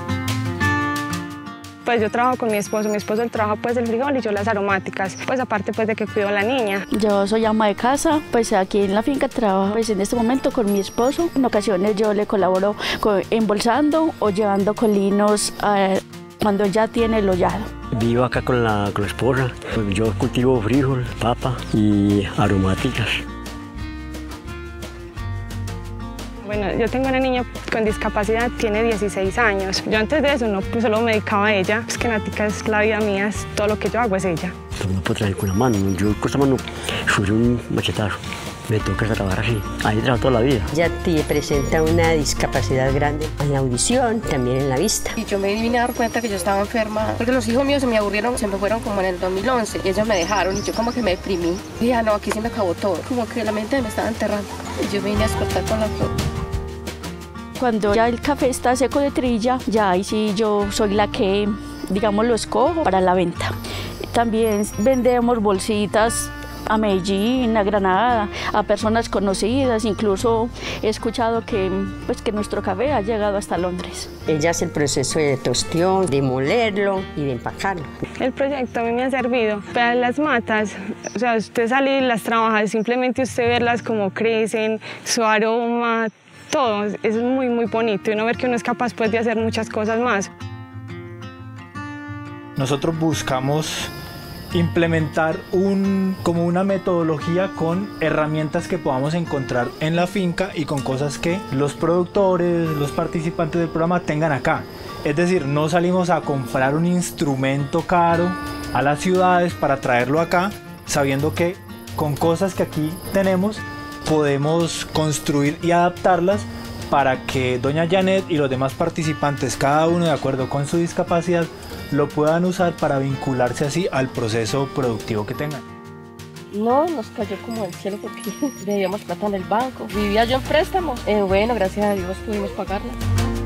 Pues yo trabajo con mi esposo, mi esposo el trabaja pues el frijol y yo las aromáticas, pues aparte pues de que cuido a la niña. Yo soy ama de casa, pues aquí en la finca trabajo pues en este momento con mi esposo, en ocasiones yo le colaboro embolsando o llevando colinos cuando ya tiene el hollado. Vivo acá con la, con la esposa, pues yo cultivo frijol, papa y aromáticas. Bueno, yo tengo una niña con discapacidad, tiene 16 años. Yo antes de eso no pues, solo me dedicaba a ella. Es que Natica es la vida mía, es todo lo que yo hago es ella. No puedo traer con la mano. Yo con esta mano subí un machetazo. Me toca trabajar así. Ahí trabajo toda la vida. Ya te presenta una discapacidad grande en la audición, también en la vista. Y yo me vine a dar cuenta que yo estaba enferma, porque los hijos míos se me aburrieron, se me fueron como en el 2011. Y ellos me dejaron y yo como que me deprimí. Y ya no, aquí se me acabó todo. Como que la mente me estaba enterrando. Y yo vine a despertar con la flor. Cuando ya el café está seco de trilla, ya ahí sí yo soy la que, digamos, lo escojo para la venta. También vendemos bolsitas a Medellín, a Granada, a personas conocidas, incluso he escuchado que, pues, que nuestro café ha llegado hasta Londres. Ella hace el proceso de tostión, de molerlo y de empacarlo. El proyecto a mí me ha servido para las matas, o sea, usted sale y las trabaja, simplemente usted verlas como crecen, su aroma, todo. Es muy, muy bonito y uno ver que uno es capaz pues, de hacer muchas cosas más. Nosotros buscamos implementar un, como una metodología con herramientas que podamos encontrar en la finca y con cosas que los productores, los participantes del programa tengan acá. Es decir, no salimos a comprar un instrumento caro a las ciudades para traerlo acá, sabiendo que con cosas que aquí tenemos podemos construir y adaptarlas para que doña Janet y los demás participantes, cada uno de acuerdo con su discapacidad, lo puedan usar para vincularse así al proceso productivo que tengan. No, nos cayó como el cielo porque debíamos plata en el banco. Vivía yo en préstamo. Eh, bueno, gracias a Dios pudimos pagarla.